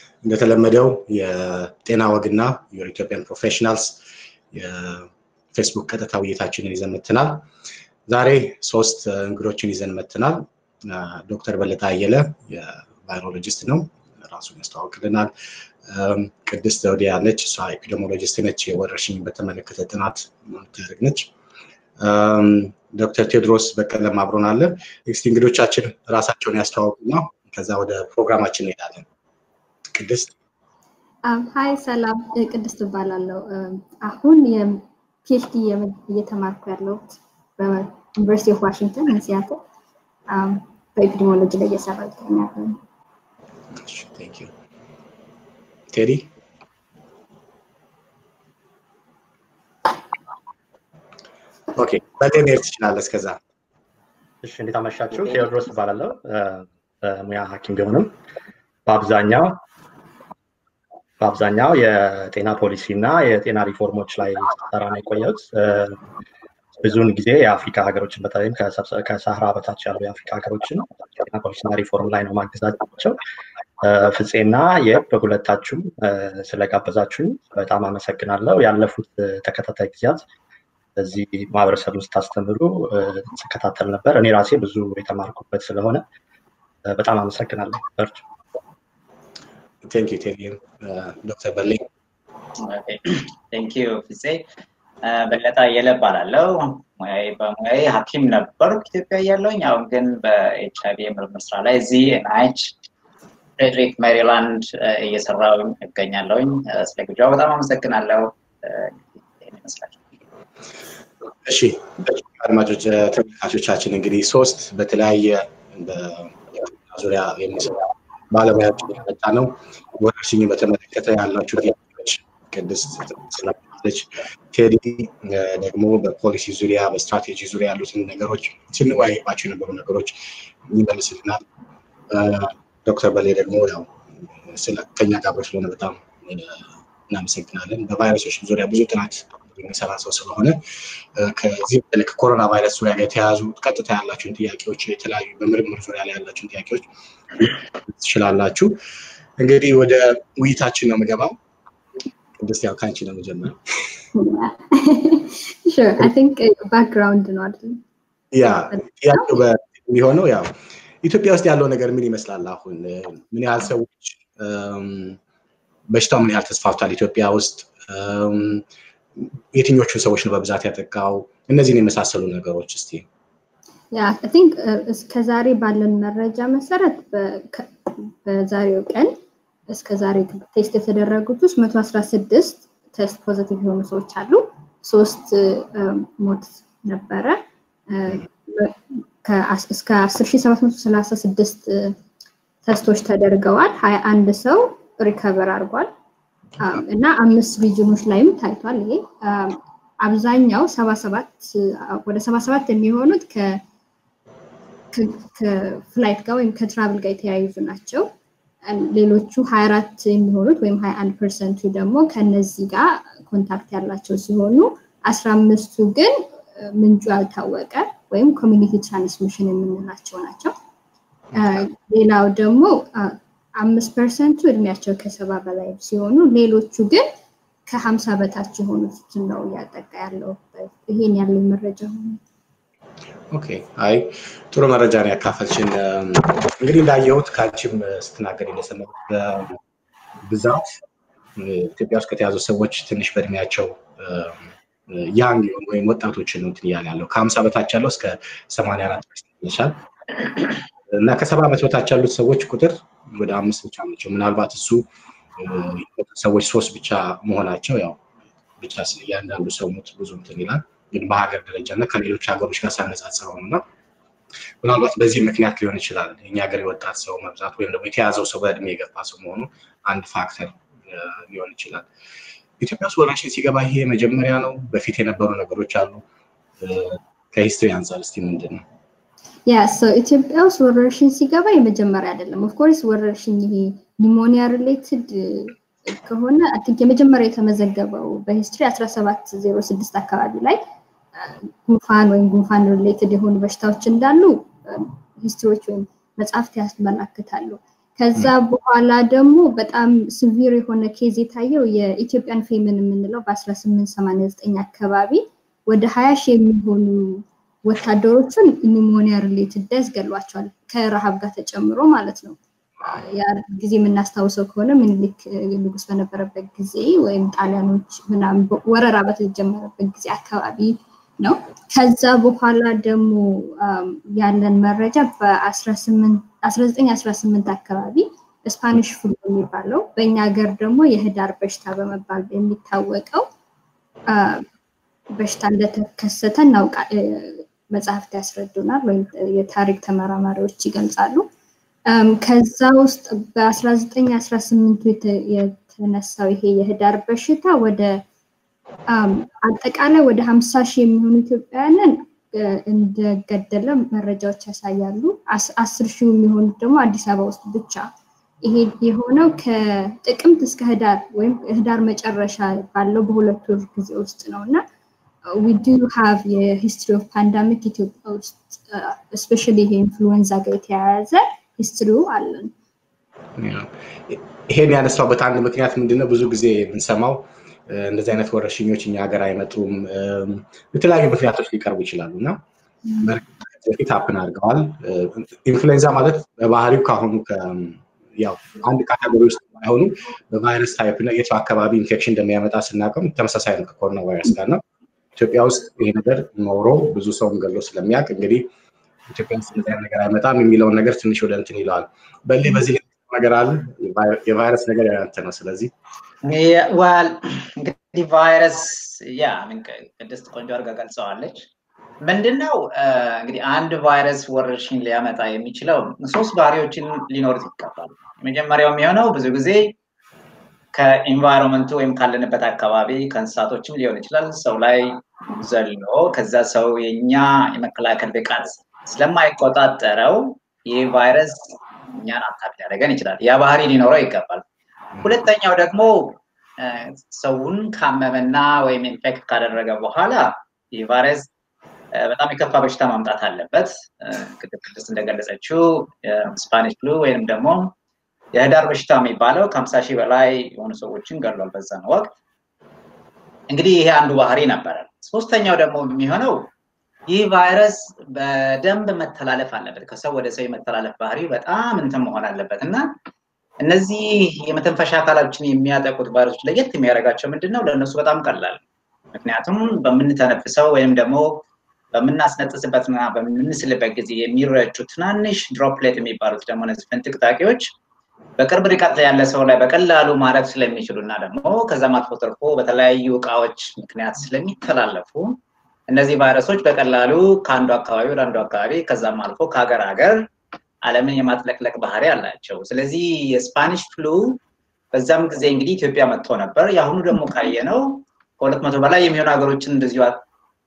እንደተለመደው የጤና ወግና ዩር ኢትዮጵያን ፕሮፌሽናልስ የፌስቡክ ቀጥታ ውይይታችንን ይዘን መጥተናል። ዛሬ ሶስት እንግዶችን ይዘን መጥተናል። ዶክተር በለጠ አየለ የቫይሮሎጂስት ነው፣ ራሱን ያስተዋውቅልናል። ቅድስት ዘውዴ ያለች እሷ ኤፒደሞሎጂስት ነች፣ የወረርሽኝ በተመለከተ ጥናት የምታደርግ ነች። ዶክተር ቴዎድሮስ በቀለም አብሮን አለ። እስቲ እንግዶቻችን ራሳቸውን ያስተዋውቁና ከዛ ወደ ፕሮግራማችን እንሄዳለን። ቅድስት ሀይ፣ ሰላም። ቅድስት እባላለሁ። አሁን የፒኤችዲ እየተማርኩ ያለሁት በዩኒቨርሲቲ ኦፍ ዋሽንግተን ሲያትል በኤፒዲሞሎጂ ላይ እየሰራሁ ይገኛለሁ። ቴዲ ኦኬ፣ በላይ መሄድ ትችላለህ። እስከዛ እሺ፣ እንዴት አመሻችሁ? ቴዎድሮስ እባላለሁ። በሙያ ሐኪም ቢሆንም በአብዛኛው በአብዛኛው የጤና ፖሊሲ እና የጤና ሪፎርሞች ላይ ሰራ ነው የቆየሁት። ብዙውን ጊዜ የአፍሪካ ሀገሮችን በተለይም ከሳህራ በታች ያሉ የአፍሪካ ሀገሮችን ጤና ፖሊሲና ሪፎርም ላይ ነው ማገዛቸው። ፍፄና የብ በሁለታችሁም ስለጋበዛችሁኝ በጣም አመሰግናለሁ። ያለፉት ተከታታይ ጊዜያት እዚህ ማህበረሰብ ውስጥ ታስተምሩ ስከታተል ነበር። እኔ ራሴ ብዙ የተማርኩበት ስለሆነ በጣም አመሰግናለሁ። በርቱ። ዶክተር በሌ ቴንክ ዩ ፍፄ። በለጠ አየለ እባላለሁ። ሙያዬ በሙያዬ ሐኪም ነበርኩ ኢትዮጵያ እያለሁኝ። አሁን ግን በኤች አይቪ የምርምር ስራ ላይ እዚህ ኤንአይች ፍሬድሪክ ሜሪላንድ እየሰራሁኝ እገኛለሁኝ። ስለ ግብዣው በጣም አመሰግናለሁ። ይህን ይመስላል። እሺ አድማጮች፣ ተመልካቾቻችን እንግዲህ ሶስት በተለያየ ዙሪያ የሚሰራ ባለሙያዎች የመጣ ነው። ወረርሽኝ በተመለከተ ያላችሁ ጥያቄዎች ቅድስት ስለች ቴዲ ደግሞ በፖሊሲ ዙሪያ በስትራቴጂ ዙሪያ ያሉትን ነገሮች ስንወያይባቸው የነበሩ ነገሮች ይመልስልናል። ዶክተር በሌ ደግሞ ያው ከኛ ጋር ስለሆነ በጣም እናመሰግናለን። በቫይረሶች ዙሪያ ብዙ ጥናት የሚሰራ ሰው ስለሆነ ከዚህ በተለይ ከኮሮና ቫይረስ ዙሪያ ጋር የተያያዙ ቀጥታ ያላችሁን ጥያቄዎች የተለያዩ በምርምር ዙሪያ ላይ ያላችሁን ጥያቄዎች ትችላላችሁ። እንግዲህ ወደ ውይይታችን ነው የምገባው። ቅድስት ያው ከአንቺ ነው የምጀምረው። ባክግራውንድ ነው አይደል? ያ ጥያቄው የሚሆነው ያው ኢትዮጵያ ውስጥ ያለው ነገር ምን ይመስላል? አሁን ምን ያህል ሰዎች በሽታው ምን ያህል ተስፋፍቷል ኢትዮጵያ ውስጥ? የትኞቹን ሰዎች ነው በብዛት ያጠቃው? እነዚህን የመሳሰሉ ነገሮች እስቲ ያ ቲንክ እስከዛሬ ባለን መረጃ መሰረት በዛሬው ቀን እስከ ዛሬ ቴስት የተደረጉት ውስጥ መቶ አስራ ስድስት ቴስት ፖዘቲቭ የሆኑ ሰዎች አሉ። ሶስት ሞት ነበረ። እስከ አስር ሺህ ሰባት መቶ ሰላሳ ስድስት ተስቶች ተደርገዋል። ሀያ አንድ ሰው ሪከቨር አድርጓል እና አምስት ሪጅኖች ላይም ታይቷል። ይሄ አብዛኛው ሰባ ሰባት ወደ ሰባ ሰባት የሚሆኑት ከፍላይት ጋር ወይም ከትራቭል ጋር የተያያዙ ናቸው። ሌሎቹ ሀያ አራት የሚሆኑት ወይም ሀያ አንድ ፐርሰንቱ ደግሞ ከነዚህ ጋር ኮንታክት ያላቸው ሲሆኑ አስራ አምስቱ ግን ምንጩ ያልታወቀ ወይም ኮሚኒቲ ትራንስሚሽን የምንላቸው ናቸው። ሌላው ደግሞ አምስት ፐርሰንቱ እድሜያቸው ከሰባ በላይ ሲሆኑ ሌሎቹ ግን ከሀምሳ በታች የሆኑትን ነው እያጠቃ ያለው። ይሄን ያለኝ መረጃ ሆነ። ኦኬ፣ አይ ጥሩ መረጃ ነው ያካፈልችን። እንግዲህ እንዳየሁት ከአንቺም ስትናገር እንደሰማሁት በብዛት ኢትዮጵያ ውስጥ ከተያዙ ሰዎች ትንሽ በእድሜያቸው ያንግ ወይም ወጣቶችን ነው እንትን እያለ ያለው ከሀምሳ በታች ያለው እስከ ሰማንያ አራት ፐርሰንት ይሻል እና ከሰባ ዓመት በታች ያሉት ሰዎች ቁጥር ወደ አምስት ብቻ ናቸው። ምናልባት እሱ ሰዎች ሶስት ብቻ መሆናቸው ያው ብቻ እያንዳንዱ ሰው ሞት ብዙ እንትን ይላል። ግን በሀገር ደረጃ እና ከሌሎች ሀገሮች ጋር ሳነጻጽረው ነው እና ምናልባት በዚህ ምክንያት ሊሆን ይችላል የኛ ሀገር የወጣት ሰው መብዛት ወይም ደግሞ የተያዘው ሰው በእድሜ የገፋ ሰው መሆኑ አንድ ፋክተር ሊሆን ይችላል። ኢትዮጵያ ውስጥ ወረርሽኝ ሲገባ ይሄ መጀመሪያ ነው? በፊት የነበሩ ነገሮች አሉ? ከሂስትሪ አንጻር እስቲ ምንድን ነው? ያ ኢትዮጵያ ውስጥ ወረርሽኝ ሲገባ የመጀመሪያ አይደለም። ኦፍኮርስ ወረርሽኝ ይሄ ኒሞኒያ ሪሌትድ ከሆነ አይ ቲንክ የመጀመሪያ የተመዘገበው በሂስትሪ 1706 አካባቢ ላይ ጉንፋን ወይም ጉንፋን ሪሌትድ የሆኑ በሽታዎች እንዳሉ ሂስትሪዎች ወይም መጽሐፍት ያመላክታሉ። ከዛ በኋላ ደግሞ በጣም ሲቪር የሆነ ኬዝ የታየው የኢትዮጵያን ፌምን የምንለው በ1889 አካባቢ ወደ ሀያ ሺህ የሚሆኑ ወታደሮችን ኒሞኒያ ሪሌትድ ደዝ ገሏቸዋል ከረሃብ ጋር ተጨምሮ ማለት ነው። ያ ጊዜ የምናስታውሰው ከሆነ ምኒልክ ንጉስ በነበረበት ጊዜ ወይም ጣሊያኖች ምናምን ወረራ በተጀመረበት ጊዜ አካባቢ ነው። ከዛ በኋላ ደግሞ ያለን መረጃ በ1918 አካባቢ ስፓኒሽ ፍሉ የሚባለው በእኛ ሀገር ደግሞ የህዳር በሽታ በመባል የሚታወቀው በሽታ እንደተከሰተ መጽሐፍት ያስረዱናል ወይም የታሪክ ተመራማሪዎች ይገልጻሉ። ከዛ ውስጥ በ1918 የተነሳው ይሄ የህዳር በሽታ ወደ አጠቃላይ ወደ ሀምሳ ሺህ የሚሆኑ ኢትዮጵያውያንን እንደገደለ መረጃዎች ያሳያሉ። አስር ሺህ የሚሆኑት ደግሞ አዲስ አበባ ውስጥ ብቻ። ይሄ የሆነው ከጥቅምት እስከ ህዳር ወይም ህዳር መጨረሻ ባለው በሁለት ወር ጊዜ ውስጥ ነው እና ዊ ዱ ሃቭ የሂስትሪ ኦፍ ፓንዳሚክ ኢትዮጵያ ውስጥ እስፔሻሊ ይሄ ኢንፍሉዌንዛ ጋር የተያያዘ ሂስትሪው አለን። ይሄን ያነሳውበት አንድ ምክንያት ምንድነው? ብዙ ጊዜ የምንሰማው እንደዚህ አይነት ወረርሽኞች እኛ ሀገር አይመጡም፣ የተለያዩ ምክንያቶች ሊቀርቡ ይችላሉ እና በፊት ሀፕን አድርገዋል። ኢንፍሉዌንዛ ማለት በባህሪው ከአሁኑ ያው አንድ ካቴጎሪ ውስጥ አይሆኑ በቫይረስ ታይፕ የቱ አካባቢ ኢንፌክሽን እንደሚያመጣ ስናውቅም ተመሳሳይ ነው ከኮሮና ቫይረስ ጋር ነው። ኢትዮጵያ ውስጥ ይሄ ነገር ኖሮ ብዙ ሰውም ገሎ ስለሚያውቅ እንግዲህ ኢትዮጵያ ውስጥ እንደዚህ ነገር አይመጣም የሚለውን ነገር ትንሽ ወደ እንትን ይለዋል። በሌ በዚህ ነገር አለ የቫይረስ ነገር ያንተ ነው። ስለዚህ ዋል እንግዲህ ቫይረስ ያ ቅድስት ቆንጆ አድርጋ ገልጸዋለች። ምንድነው እንግዲህ አንድ ቫይረስ ወረርሽኝ ሊያመጣ የሚችለው ሶስት ባህሪዎችን ሊኖሩት ይገባል። የመጀመሪያው የሚሆነው ብዙ ጊዜ ከኢንቫይሮንመንቱ ወይም ካለንበት አካባቢ ከእንስሳቶችም ሊሆን ይችላል ሰው ላይ ዘሎ ከዛ ሰው የኛ የመከላከል ብቃት ስለማይቆጣጠረው ይህ ቫይረስ እኛን አታክ ሊያደርገን ይችላል። ያ ባህሪ ሊኖረው ይገባል። ሁለተኛው ደግሞ ሰውን ካመመና ወይም ኢንፌክት ካደረገ በኋላ ይህ ቫይረስ በጣም የከፋ በሽታ ማምጣት አለበት። ቅድስት እንደገለጸችው ስፓኒሽ ፍሉ ወይም ደግሞ የህዳር በሽታ የሚባለው ከሀምሳ ሺህ በላይ የሆኑ ሰዎችን ገድሏል በዛን ወቅት። እንግዲህ ይሄ አንዱ ባህሪ ነበረ። ሶስተኛው ደግሞ የሚሆነው ይህ ቫይረስ በደንብ መተላለፍ አለበት። ከሰው ወደ ሰው የመተላለፍ ባህሪ በጣም እንትን መሆን አለበት እና እነዚህ የመተንፈሻ አካላችን የሚያጠቁት ቫይረሶች ለየት የሚያደርጋቸው ምንድን ነው? ለእነሱ በጣም ቀላል። ምክንያቱም በምንተነፍሰው ወይም ደግሞ በምናስነጥስበትና በምንስልበት ጊዜ የሚረጩ ትናንሽ ድሮፕሌት የሚባሉት ደግሞ እነዚህ ፍንጥቅጣቂዎች በቅርብ ርቀት ያለ ሰው ላይ በቀላሉ ማረፍ ስለሚችሉ እና ደግሞ ከዛም አልፎ ተርፎ በተለያዩ እቃዎች ምክንያት ስለሚተላለፉ እነዚህ ቫይረሶች በቀላሉ ከአንዱ አካባቢ ወደ አንዱ አካባቢ ከዛም አልፎ ከሀገር ሀገር ዓለምን የማጥለቅለቅ ባህሪ አላቸው። ስለዚህ የስፓኒሽ ፍሉ በዛም ጊዜ እንግዲህ ኢትዮጵያ መጥቶ ነበር። የአሁኑ ደግሞ ካየነው ከሁለት መቶ በላይ የሚሆኑ ሀገሮችን እንደዚሁ